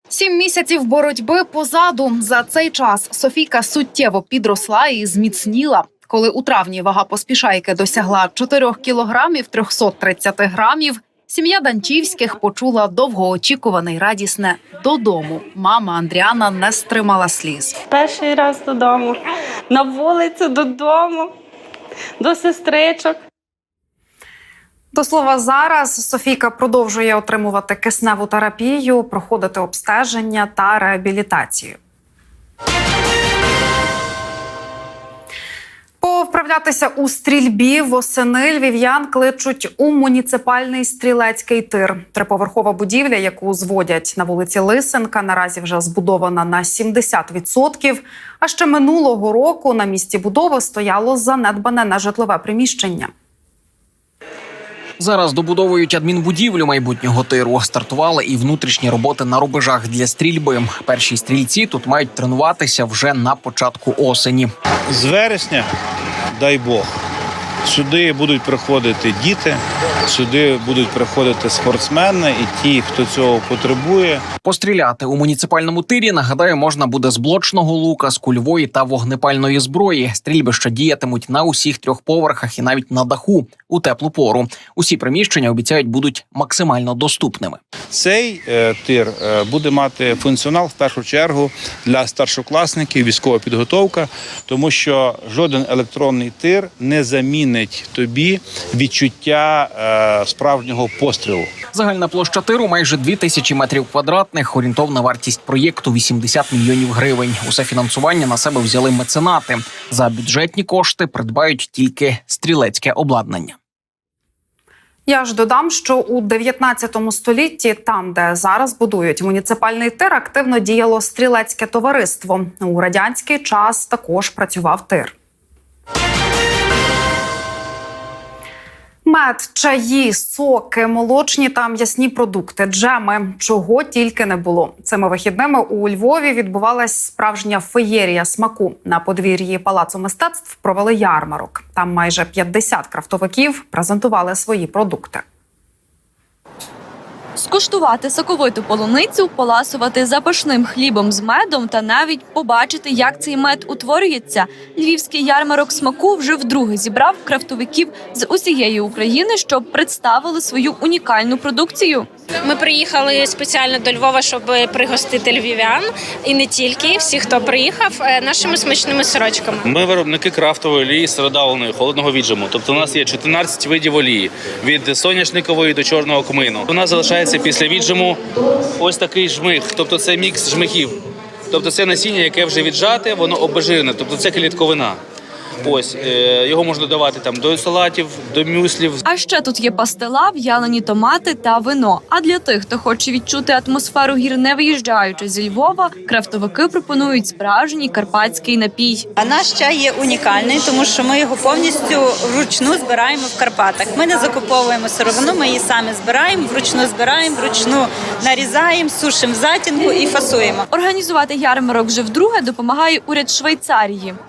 Сім місяців боротьби позаду. За цей час Софійка суттєво підросла і зміцніла. Коли у травні вага поспішайки досягла 4 кілограмів 330 грамів, сім'я Данчівських почула довгоочікуваний радісне додому. Мама Андріана не стримала сліз. Перший раз додому, на вулицю додому, до сестричок. До слова, зараз Софійка продовжує отримувати кисневу терапію, проходити обстеження та реабілітацію. Повправлятися у стрільбі восени львів'ян кличуть у муніципальний стрілецький тир. Триповерхова будівля, яку зводять на вулиці Лисенка, наразі вже збудована на 70%. А ще минулого року на місці будови стояло занедбане нежитлове приміщення. Зараз добудовують адмінбудівлю майбутнього тиру. Стартували і внутрішні роботи на рубежах для стрільби. Перші стрільці тут мають тренуватися вже на початку осені. З вересня, дай Бог, сюди будуть приходити діти, сюди будуть приходити спортсмени і ті, хто цього потребує. Постріляти у муніципальному тирі нагадаю, можна буде з блочного лука, з кульової та вогнепальної зброї. Стрільбища діятимуть на усіх трьох поверхах і навіть на даху у теплу пору. Усі приміщення обіцяють будуть максимально доступними. Цей е, тир е, буде мати функціонал в першу чергу для старшокласників, військова підготовка, тому що жоден електронний тир не замінить тобі відчуття е, справжнього пострілу. Загальна площа тиру майже 2 тисячі метрів квадратних. Орієнтовна вартість проєкту 80 мільйонів гривень. Усе фінансування на себе взяли меценати. За бюджетні кошти придбають тільки стрілецьке обладнання. Я ж додам, що у 19 столітті, там де зараз будують муніципальний тир, активно діяло стрілецьке товариство. У радянський час також працював тир. Мед, чаї, соки, молочні та м'ясні продукти, джеми, чого тільки не було. Цими вихідними у Львові відбувалась справжня феєрія смаку. На подвір'ї палацу мистецтв провели ярмарок. Там майже 50 крафтовиків презентували свої продукти. Скуштувати соковиту полуницю, поласувати запашним хлібом з медом та навіть побачити, як цей мед утворюється. Львівський ярмарок смаку вже вдруге зібрав крафтовиків з усієї України, щоб представили свою унікальну продукцію. Ми приїхали спеціально до Львова, щоб пригостити львів'ян і не тільки всі, хто приїхав, е, нашими смачними сорочками. Ми виробники крафтової олії сиродавленої холодного віджиму. Тобто, у нас є 14 видів олії від соняшникової до чорного кмину. У нас залишається після віджиму ось такий жмих, тобто це мікс жмихів. Тобто це насіння, яке вже віджате, воно обезжирене, тобто це клітковина. Ось е, його можна додавати там до салатів, до мюслів. А ще тут є пастила, в'ялені томати та вино. А для тих, хто хоче відчути атмосферу гір, не виїжджаючи зі Львова, крафтовики пропонують справжній карпатський напій. А наш чай є унікальний, тому що ми його повністю вручну збираємо в Карпатах. Ми не закуповуємо сировину, ми її самі збираємо, вручну збираємо, вручну нарізаємо, сушимо в затінку і фасуємо. Організувати ярмарок вже вдруге допомагає уряд Швейцарії.